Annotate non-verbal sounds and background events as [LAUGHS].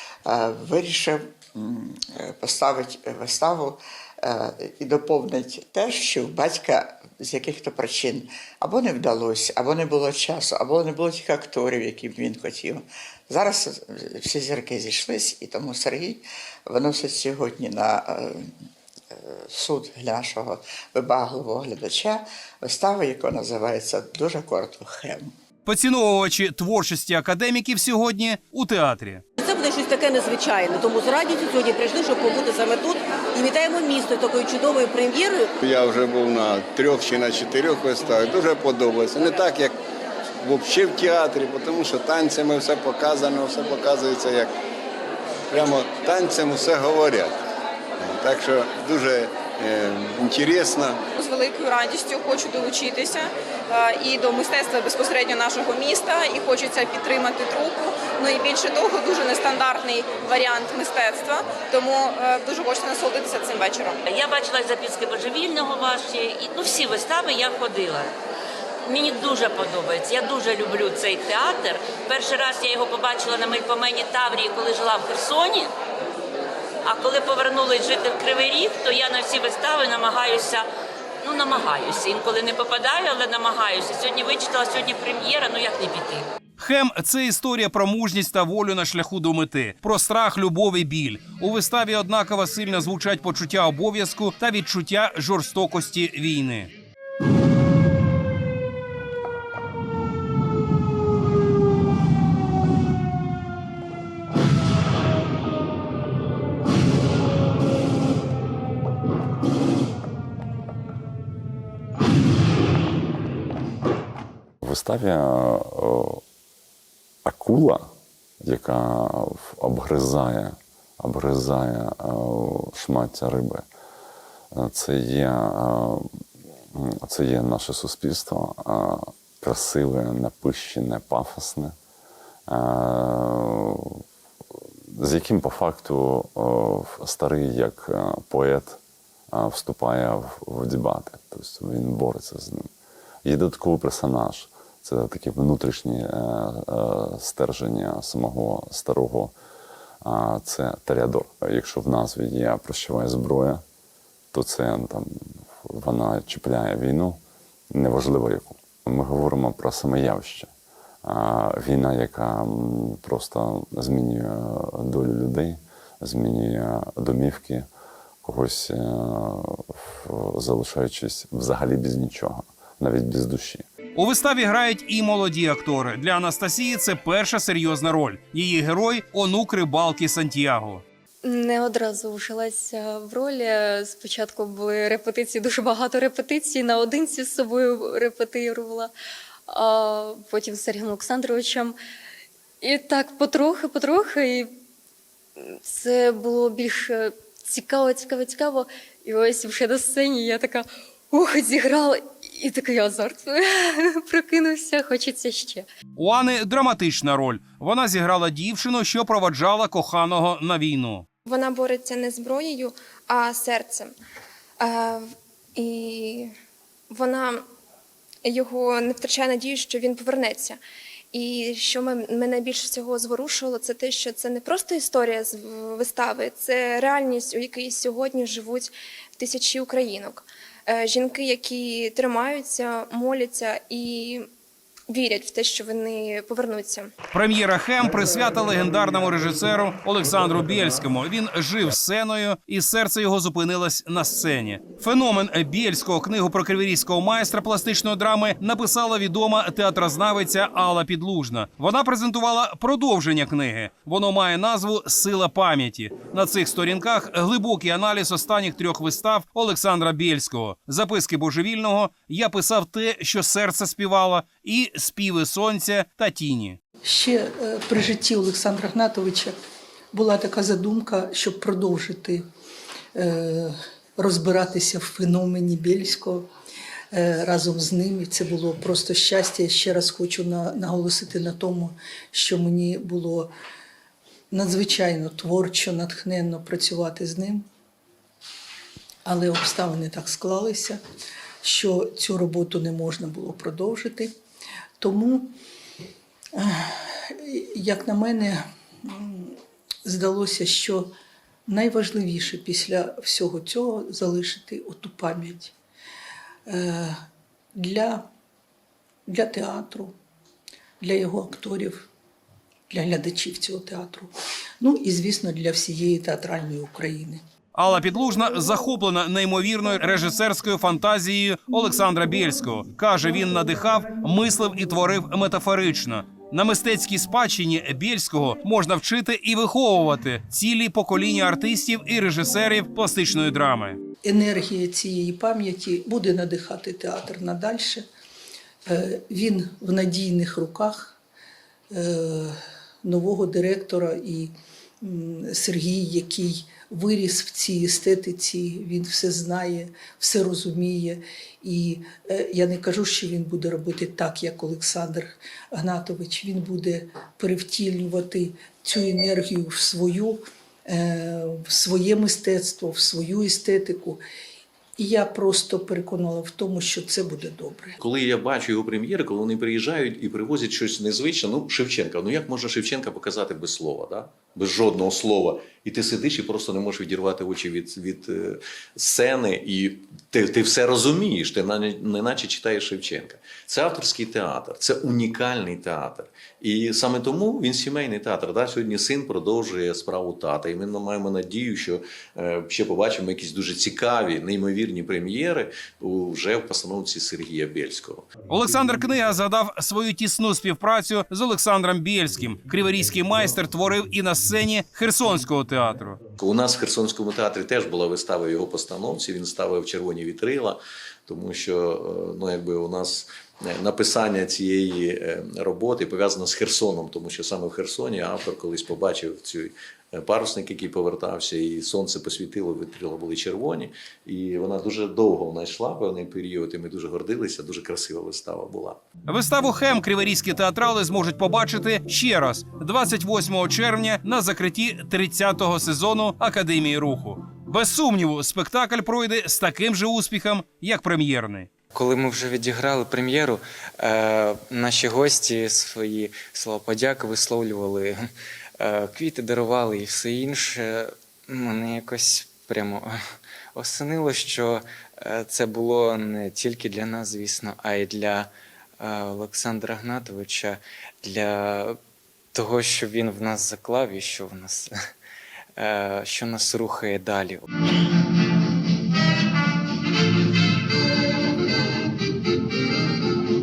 е, вирішив е, поставити виставу е, і доповнити те, що в батька з яких-то причин або не вдалося, або не було часу, або не було тих акторів, які він хотів. Зараз е, всі зірки зійшлись, і тому Сергій виносить сьогодні на е, суд для нашого вибагливого глядача виставу, яка називається дуже коротко Хем. Поціновувачі творчості академіків сьогодні у театрі. Це буде щось таке незвичайне. Тому з радістю сьогодні прийшли, щоб побути саме тут. І вітаємо місто такою чудовою прем'єрою. Я вже був на трьох чи на чотирьох виставах. Дуже подобається. Не так, як взагалі в театрі, тому що танцями все показано, все показується як прямо танцем все говорять. Так що дуже е, інтересно. З великою радістю хочу долучитися е, і до мистецтва безпосередньо нашого міста, і хочеться підтримати трупу. Ну і більше того, дуже нестандартний варіант мистецтва. Тому е, дуже хочеться насолодитися цим вечором. Я бачила записки божевільного ваші, і ну всі вистави я ходила. Мені дуже подобається. Я дуже люблю цей театр. Перший раз я його побачила на мельпомені Таврії, коли жила в Херсоні. А коли повернулись жити в Кривий Ріг, то я на всі вистави намагаюся. Ну, намагаюся. Інколи не попадаю, але намагаюся. Сьогодні вичитала, сьогодні прем'єра, ну як не піти. Хем це історія про мужність та волю на шляху до мети, про страх, любов і біль. У виставі однаково сильно звучать почуття обов'язку та відчуття жорстокості війни. Виставі е, акула, яка обгризає, обгризає е, шмаття риби, е, це є, це є наше суспільство, красиве, напищене, пафосне, з яким по факту старий як поет вступає в дебати. Тобто він бореться з ним. Є додатковий персонаж. Це таке внутрішнє е, е, стерження самого старого. Це Таріадор. Якщо в назві є прощаває зброя, то це там вона чіпляє війну, неважливо яку. Ми говоримо про саме явище. Війна, яка просто змінює долю людей, змінює домівки, когось е, залишаючись взагалі без нічого, навіть без душі. У виставі грають і молоді актори. Для Анастасії це перша серйозна роль. Її герой онук рибалки Сантьяго. Не одразу вжилася в роль. Спочатку були репетиції, дуже багато репетицій. Наодинці з собою репетирувала, а потім з Сергієм Олександровичем. І так потрохи, потрохи. І це було більш е, цікаво, цікаво, цікаво. І ось вже на сцені я така ух, зіграла, і такий азарт [LAUGHS] прокинувся, хочеться ще. У Ани драматична роль. Вона зіграла дівчину, що проваджала коханого на війну. Вона бореться не зброєю, а серцем. Е, і вона його не втрачає надію, що він повернеться. І що мене більше всього зворушило, це те, що це не просто історія з вистави, це реальність, у якій сьогодні живуть тисячі українок. Е, Жінки, які тримаються, моляться і вірять в те, що вони повернуться. Прем'єра Хем присвята легендарному режисеру Олександру Бєльському. Він жив сценою, і серце його зупинилось на сцені. Феномен Бєльського книгу про криворізького майстра пластичної драми написала відома театрознавиця Алла Підлужна. Вона презентувала продовження книги. Воно має назву Сила пам'яті. На цих сторінках глибокий аналіз останніх трьох вистав Олександра Бєльського. Записки божевільного я писав те, що серце співало, і співи сонця та тіні. Ще е, при житті Олександра Гнатовича була така задумка, щоб продовжити е, розбиратися в феномені Бєльського е, разом з ним. І це було просто щастя. Я ще раз хочу на, наголосити на тому, що мені було надзвичайно творчо, натхненно працювати з ним. Але обставини так склалися, що цю роботу не можна було продовжити. Тому як на мене, здалося, що найважливіше після всього цього залишити оту пам'ять Е, для, для театру, для його акторів, для глядачів цього театру. Ну і, звісно, для всієї театральної України. Алла Підлужна захоплена неймовірною режисерською фантазією Олександра Бєльського. Каже, він надихав, мислив і творив метафорично. На мистецькій спадщині Бєльського можна вчити і виховувати цілі покоління артистів і режисерів пластичної драми. енергія цієї пам'яті буде надихати театр надальше. Е, Він в надійних руках е, нового директора і Сергій, який виріс в цій естетиці, він все знає, все розуміє. І е, я не кажу, що він буде робити так, як Олександр Гнатович. Він буде перевтілювати цю енергію в свою е, в своє мистецтво, в свою естетику. І я просто переконала в тому, що це буде добре. Коли я бачу його прем'єри, коли вони приїжджають і привозять щось незвичне, ну Шевченка. Ну як можна Шевченка показати без слова, да? без жодного слова? І ти сидиш і просто не можеш відірвати очі від, від е, сцени, і ти, ти все розумієш, ти не наче читаєш Шевченка. Це авторський театр, це унікальний театр. І саме тому він сімейний театр. Да? Сьогодні син продовжує справу тата. І ми маємо надію, що е, ще побачимо якісь дуже цікаві, неймовірні прем'єри вже в постановці Сергія Бєльського. Олександр Книга згадав свою тісну співпрацю з Олександром Бєльським. Криворізький майстер творив і на сцені Херсонського театру. У нас в Херсонському театрі теж була вистава його постановці. Він ставив червоні вітрила, тому що е, ну, якби у нас написання цієї е, роботи пов'язано з Херсоном, тому що саме в Херсоні автор колись побачив цю е, парусник, який повертався, і сонце посвітило, вітрила були червоні. І вона дуже довго вона йшла певний період, і ми дуже гордилися. Дуже красива вистава була. Виставу Хем криворізькі театрали зможуть побачити ще раз 28 червня на закритті 30-го сезону Академії руху. Без сумніву, спектакль пройде з таким же успіхом, як прем'єрний. Коли ми вже відіграли прем'єру, е, наші гості свої слова подяки висловлювали, е, квіти дарували і все інше. Мене якось прямо осенило, що е, це було не тільки для нас, звісно, а й для е, Олександра Гнатовича, для того, що він в нас заклав і що в нас, е, що нас рухає далі.